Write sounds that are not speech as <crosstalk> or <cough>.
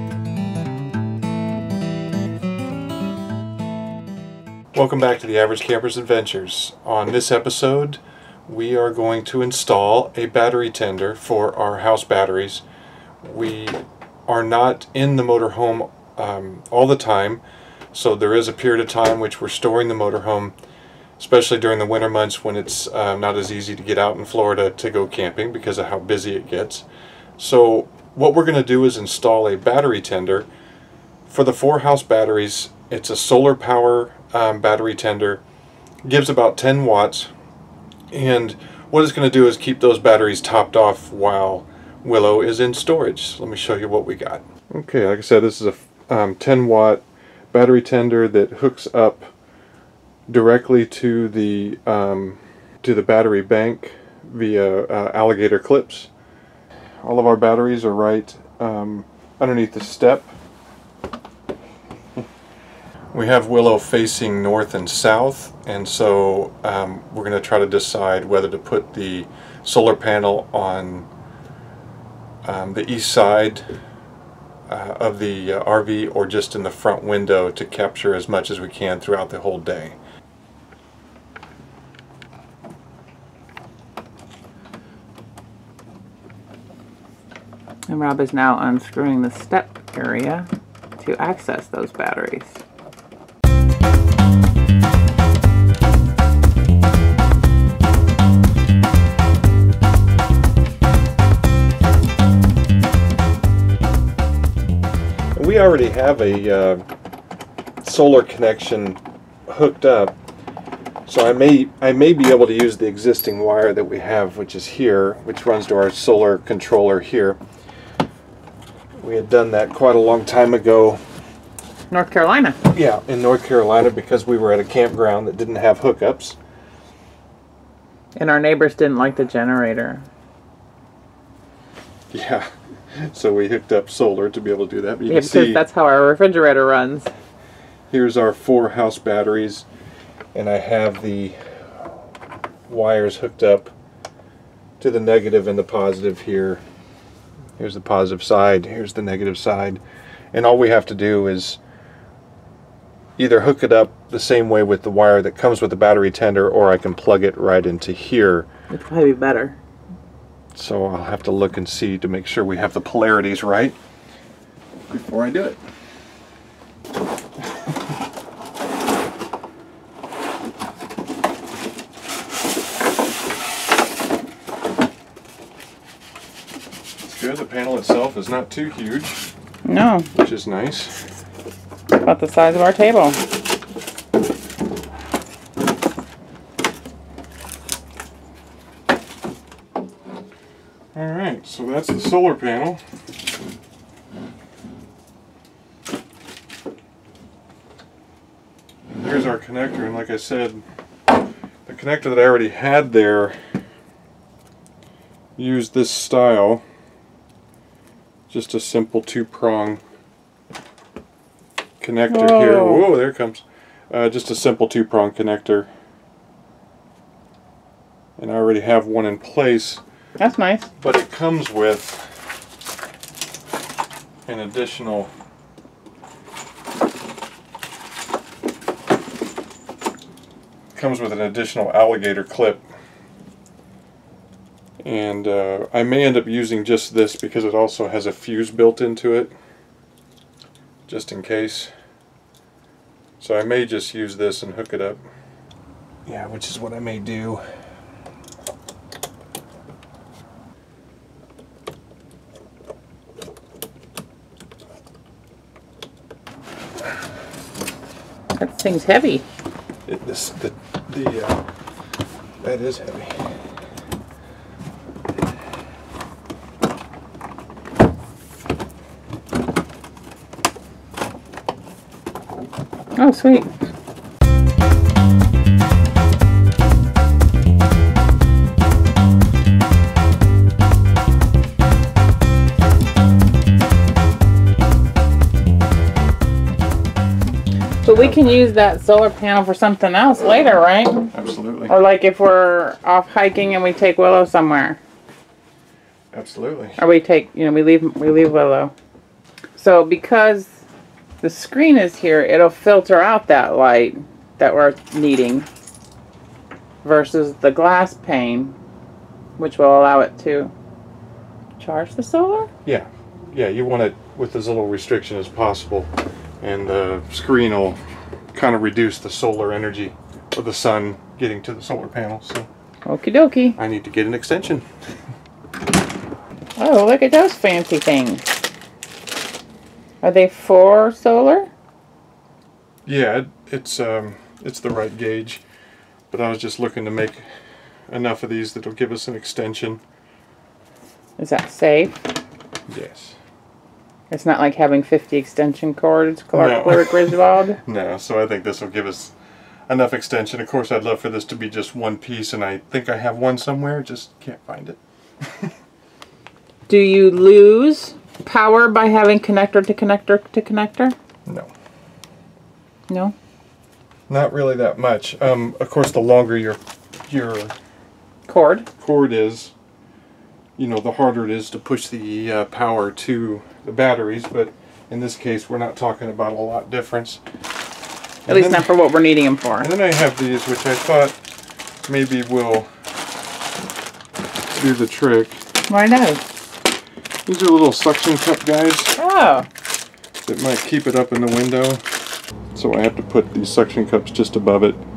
Welcome back to the Average Camper's Adventures. On this episode, we are going to install a battery tender for our house batteries. We are not in the motorhome um, all the time, so there is a period of time which we're storing the motorhome, especially during the winter months when it's uh, not as easy to get out in Florida to go camping because of how busy it gets. So what we're going to do is install a battery tender for the four house batteries. It's a solar power um, battery tender, gives about 10 watts, and what it's going to do is keep those batteries topped off while Willow is in storage. Let me show you what we got. Okay, like I said, this is a um, 10 watt battery tender that hooks up directly to the um, to the battery bank via uh, alligator clips. All of our batteries are right um, underneath the step we have Willow facing north and south, and so um, we're going to try to decide whether to put the solar panel on um, the east side uh, of the uh, RV or just in the front window to capture as much as we can throughout the whole day. And Rob is now unscrewing the step area to access those batteries. we already have a uh, solar connection hooked up so I may I may be able to use the existing wire that we have which is here which runs to our solar controller here we had done that quite a long time ago North Carolina yeah in North Carolina because we were at a campground that didn't have hookups and our neighbors didn't like the generator yeah <laughs> so we hooked up solar to be able to do that. But you yeah, because see, that's how our refrigerator runs. Here's our four house batteries, and I have the wires hooked up to the negative and the positive here. Here's the positive side, here's the negative side. And all we have to do is either hook it up the same way with the wire that comes with the battery tender, or I can plug it right into here. It'd probably be better. So I'll have to look and see to make sure we have the polarities right before I do it. Panel itself is not too huge. No. Which is nice. About the size of our table. Alright, so that's the solar panel. There's our connector, and like I said, the connector that I already had there used this style, just a simple two-prong connector Whoa. here. Whoa, there comes. Uh, just a simple two-prong connector. And I already have one in place that's nice. But it comes with an additional comes with an additional alligator clip and uh, I may end up using just this because it also has a fuse built into it just in case so I may just use this and hook it up yeah which is what I may do That thing's heavy. It, this, the, the, uh, that is heavy. Oh, sweet. But we can use that solar panel for something else later, right? Absolutely. Or like if we're off hiking and we take Willow somewhere. Absolutely. Or we take, you know, we leave we leave Willow. So because the screen is here, it'll filter out that light that we're needing versus the glass pane, which will allow it to charge the solar. Yeah. Yeah, you want it with as little restriction as possible. And the screen will kind of reduce the solar energy of the sun getting to the solar panel. So Okie dokie. I need to get an extension. Oh, look at those fancy things. Are they for solar? Yeah, it, it's um, it's the right gauge, but I was just looking to make enough of these that'll give us an extension. Is that safe? Yes. It's not like having 50 extension cords, Clark No. Clark <laughs> Griswold. No, so I think this will give us enough extension. Of course, I'd love for this to be just one piece, and I think I have one somewhere, just can't find it. <laughs> Do you lose power by having connector to connector to connector? No. No. Not really that much. Um, of course, the longer your your Cord. cord is, you know, the harder it is to push the uh, power to the batteries. But in this case, we're not talking about a lot difference. At least not for what we're needing them for. And then I have these, which I thought maybe will do the trick. Why no? These are little suction cup guys Oh. that might keep it up in the window. So I have to put these suction cups just above it